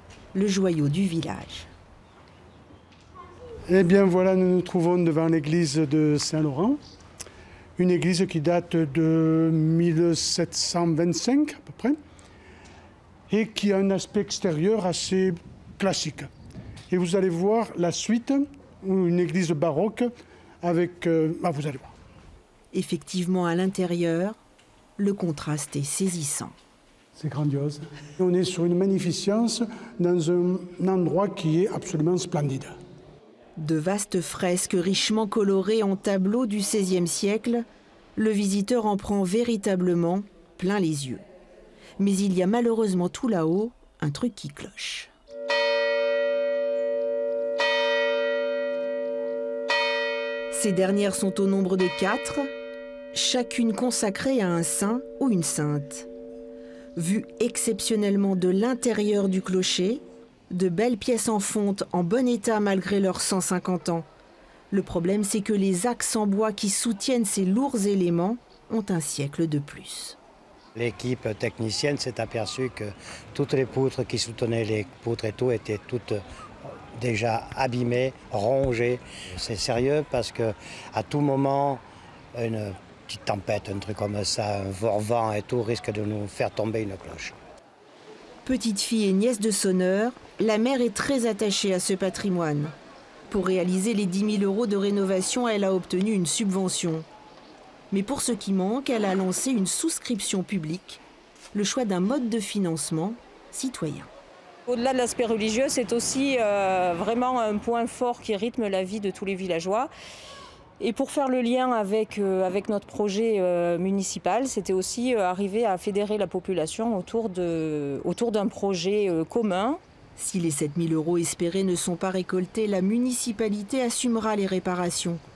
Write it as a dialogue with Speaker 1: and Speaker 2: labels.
Speaker 1: le joyau du village.
Speaker 2: Eh bien voilà, nous nous trouvons devant l'église de Saint-Laurent, une église qui date de 1725 à peu près, et qui a un aspect extérieur assez classique. Et vous allez voir la suite, une église baroque avec... Euh, ah, vous allez voir.
Speaker 1: Effectivement, à l'intérieur, le contraste est saisissant.
Speaker 2: C'est grandiose. On est sur une magnificence dans un endroit qui est absolument splendide.
Speaker 1: De vastes fresques richement colorées en tableaux du XVIe siècle, le visiteur en prend véritablement plein les yeux. Mais il y a malheureusement tout là-haut un truc qui cloche. Ces dernières sont au nombre de quatre, chacune consacrée à un saint ou une sainte. Vue exceptionnellement de l'intérieur du clocher, de belles pièces en fonte en bon état malgré leurs 150 ans. Le problème, c'est que les axes en bois qui soutiennent ces lourds éléments ont un siècle de plus.
Speaker 3: L'équipe technicienne s'est aperçue que toutes les poutres qui soutenaient les poutres et tout étaient toutes déjà abîmées, rongées. C'est sérieux parce que à tout moment, une petite tempête, un truc comme ça, un vent et tout risque de nous faire tomber une cloche.
Speaker 1: Petite fille et nièce de sonneur, la mère est très attachée à ce patrimoine. Pour réaliser les 10 000 euros de rénovation, elle a obtenu une subvention. Mais pour ce qui manque, elle a lancé une souscription publique, le choix d'un mode de financement citoyen.
Speaker 4: Au-delà de l'aspect religieux, c'est aussi euh, vraiment un point fort qui rythme la vie de tous les villageois. Et pour faire le lien avec, euh, notre projet euh, municipal, c'était aussi arriver à fédérer la population autour d'un projet commun.
Speaker 1: Si les 7000 euros espérés ne sont pas récoltés, la municipalité assumera les réparations.